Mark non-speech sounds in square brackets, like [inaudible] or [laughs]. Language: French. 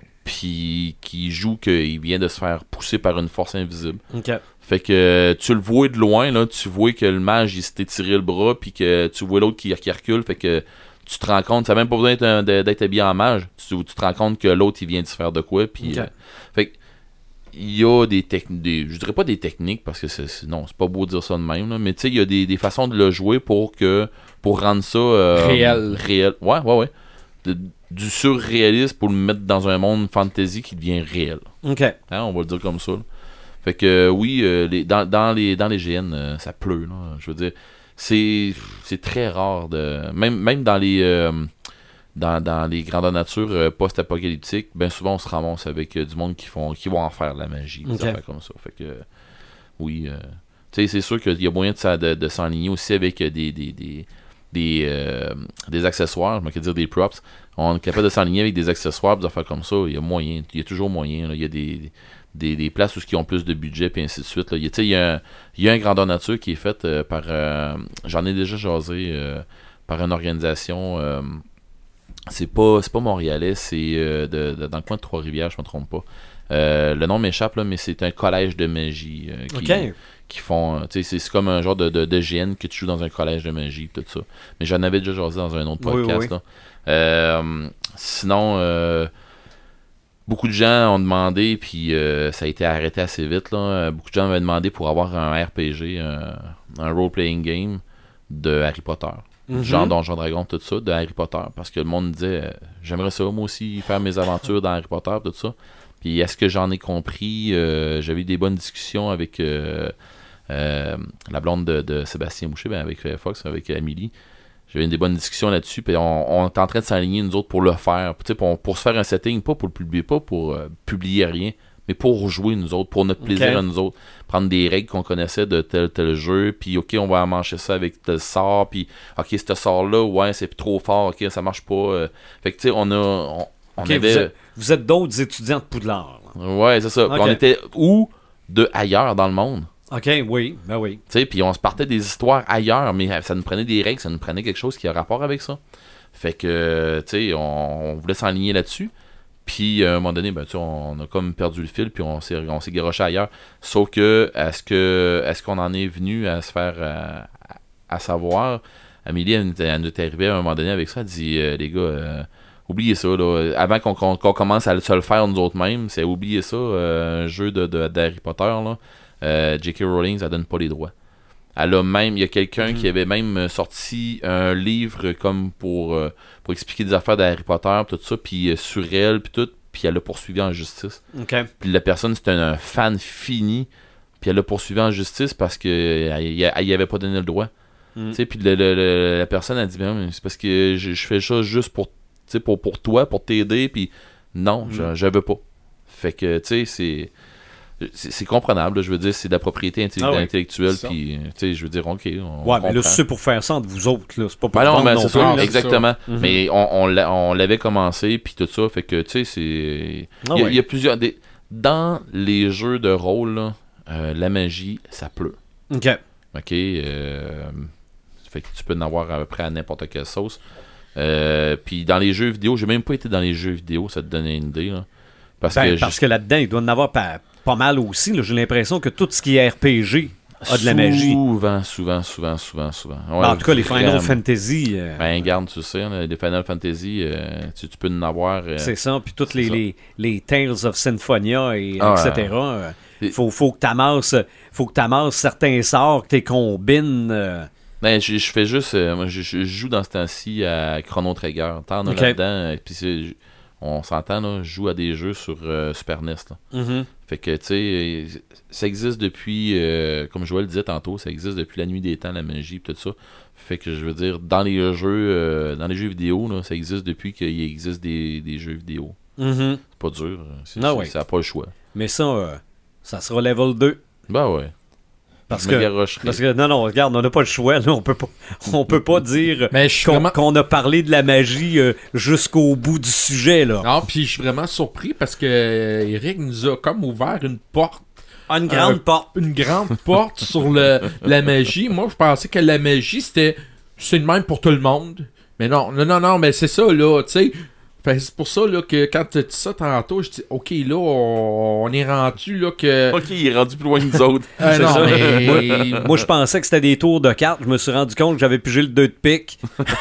puis qui joue qu'il vient de se faire pousser par une force invisible. OK. Fait que euh, tu le vois de loin, là, tu vois que le mage il s'était tiré le bras, puis que tu vois l'autre qui, qui recule, fait que tu te rends compte, ça a même pas besoin d'être un- de- d'être habillé en mage, tu, tu te rends compte que l'autre il vient de se faire de quoi, puis. Ok. euh, fait que, il y a des techniques, je dirais pas des techniques, parce que c'est, c'est- non, c'est pas beau de dire ça de même, là, mais tu sais, il y a des, des façons de le jouer pour que. pour rendre ça. euh, Réel. Réel. Ouais, ouais, ouais. De- du surréalisme pour le mettre dans un monde fantasy qui devient réel. OK. Hein, on va le dire comme ça. là. Fait que euh, oui, euh, les, dans, dans les, dans les GN, euh, ça pleut. là. je veux dire, c'est c'est très rare. de Même, même dans les euh, dans, dans les grandeurs nature euh, post-apocalyptiques, ben souvent on se ramasse avec euh, du monde qui font qui vont en faire de la magie, des Ok. affaires comme ça. Fait que euh, oui, euh, tu sais, c'est sûr qu'il y a moyen de, s'a- de, de s'enligner aussi avec euh, des des, des, des, euh, des accessoires, je m'en vais dire des props. On est capable de s'enligner avec des accessoires, des affaires comme ça. Il y a moyen, il y a toujours moyen. là. Il y a des, des, des places où ils ont plus de budget, puis ainsi de suite. là. Il y a- tu sais, il y a un- il y a un grandeur nature qui est fait euh, par. euh, J'en ai déjà jasé euh, par une organisation. euh, c'est pas, c'est pas montréalais, c'est euh, de- de- dans le coin de Trois-Rivières, je me trompe pas. Euh, le nom m'échappe, là, mais c'est un collège de magie euh, qui, OK. qui font. euh, tu sais, c'est c'est comme un genre de, de, de GN que tu joues dans un collège de magie, tout ça. Mais j'en avais déjà jasé dans un autre Oui, oui, oui. podcast. là. Euh, sinon, euh, beaucoup de gens ont demandé, puis euh, ça a été arrêté assez vite. Là. Euh, Beaucoup de gens m'avaient demandé pour avoir un RPG, un, un role-playing game de Harry Potter. Mhm. Genre Donjon Dragon, tout ça, de Harry Potter. Parce que le monde disait, euh, j'aimerais ça, moi aussi, faire mes aventures dans Harry Potter, tout ça. Puis est-ce que j'en ai compris euh, J'avais eu des bonnes discussions avec euh, euh, la blonde de, de Sébastien Boucher, ben, avec euh, Fox, avec Amélie. J'avais eu des bonnes discussions là-dessus, puis on, on est en train de s'aligner, nous autres, pour le faire. Tu sais, pour, pour se faire un setting, pas pour le publier, pas pour euh, publier rien, mais pour jouer, nous autres, pour notre plaisir Ok. à nous autres. Prendre des règles qu'on connaissait de tel tel jeu, puis OK, on va mancher ça avec tel sort, puis OK, ce sort-là, ouais, c'est trop fort, OK, ça marche pas. euh. Fait que, tu sais, on a... On, on OK, avait... vous êtes, vous êtes d'autres étudiants de Poudlard. là. Ouais, c'est ça. Ok. On était où de ailleurs dans le monde. OK, oui. Ben oui. Tu sais, puis on se partait des histoires ailleurs, mais ça nous prenait des règles, ça nous prenait quelque chose qui a rapport avec ça. Fait que, tu sais, on, on voulait s'enligner là-dessus. Puis, à un moment donné, ben, tu sais, on a comme perdu le fil, puis on s'est, on s'est garoché ailleurs. Sauf que, est-ce, que, est-ce qu'on en est venu à se faire, euh, à, à savoir Amélie, elle, nous- elle nous est arrivée à un moment donné avec ça. Elle dit euh, Les gars, euh, oubliez ça. Là. Avant qu'on qu'on- qu'on commence à se le faire nous autres mêmes, c'est oubliez ça. euh, un jeu de, de- d'Harry Potter, là. Euh, J.K. Rowling, ça donne pas les droits. Elle a même, il y a quelqu'un qui avait même euh, sorti un livre comme pour, euh, pour expliquer des affaires d'Harry Potter, pis tout ça, puis euh, sur elle, puis tout, puis elle l'a poursuivi en justice. OK. Puis la personne, c'était un, un fan fini, puis elle l'a poursuivi en justice parce que euh, elle, elle- elle y avait pas donné le droit. Mm. Tu sais, puis le- le- le- la personne a dit, Ben, mais c'est parce que je, je fais ça juste pour, tu sais, pour, pour toi, pour t'aider, puis non, Mm. je, je veux pas. Fait que, tu sais, c'est... C'est c'est comprenable, là, je veux dire, c'est de la propriété intelli- Ah ouais. intellectuelle, Ça. puis, euh, tu sais, je veux dire, ok, on Ouais, mais là, comprend. c'est pour faire ça entre vous autres, là. C'est pas pour Ben non, vendre mais non c'est plus, ça, là. exactement. Mhm. Mais on, on l'a- on l'avait commencé, puis tout ça, fait que, tu sais, c'est... Ah il, y a- ouais. il y a plusieurs... Des... Dans les jeux de rôle, là, euh, la magie, ça pleut, OK. ok? Euh, Fait que tu peux en avoir à peu près à n'importe quelle sauce. Euh, puis dans les jeux vidéo, j'ai même pas été dans les jeux vidéo, ça te donnait une idée, là. Parce Ben, que parce que là-dedans, il doit en avoir pas, pas mal aussi. là. J'ai l'impression que tout ce qui est RPG a de la magie. Souvent, souvent, souvent, souvent, souvent. Ouais, Ben, en tout cas, les Final vraiment. Fantasy, euh, Ben, garde, tu sais, là, les Final Fantasy, euh, tu, tu peux en avoir. euh, c'est ça. Puis toutes c'est les, ça. les, les Tales of Symphonia, et, Ah, etc. euh, Et- faut, faut que t'amasses faut que t'amasses certains sorts, que t'es combines. euh, Ben, je, je fais juste. euh, moi, je, je joue dans ce temps-ci à Chrono Trigger. T'en as Ok. là-dedans. euh, Puis c'est- je- on s'entend, là. Je joue à des jeux sur euh, Super NES. là. Fait que, tu sais, euh, ça existe depuis. euh, comme Joël disait tantôt, ça existe depuis la nuit des temps, la magie, pis tout ça. Fait que je veux dire, dans les jeux, euh, dans les jeux vidéo, là, ça existe depuis qu'il existe des, des jeux vidéo. Mhm. C'est pas dur. hein. C'est- Ah c'est- ouais. Ça n'a pas le choix. Mais ça, euh, ça sera level 2. Ben ouais. Parce Je me que, garocherais. parce que, non, non, regarde, on n'a pas le choix. Là, on peut pas, [laughs] on peut pas dire Mais je suis qu'on vraiment. qu'on a parlé de la magie euh, jusqu'au bout du sujet. Là. Non, puis je suis vraiment surpris parce que euh, Eric nous a comme ouvert une porte, Ah, Une grande Euh, porte. une grande porte sur le, la magie. Moi, je pensais que la magie, c'était c'est le même pour tout le monde. Mais non, non, non, non, mais c'est ça, là, tu sais. Fait, C'est pour ça là, que quand tu dis ça tantôt, je dis OK, là, on, on est rendu là que. Ok, il est rendu plus loin que [laughs] nous autres. Euh, non, ça. mais- Moi, je pensais que c'était des tours de cartes. Je me suis rendu compte que j'avais pigé le 2 de [laughs] pique.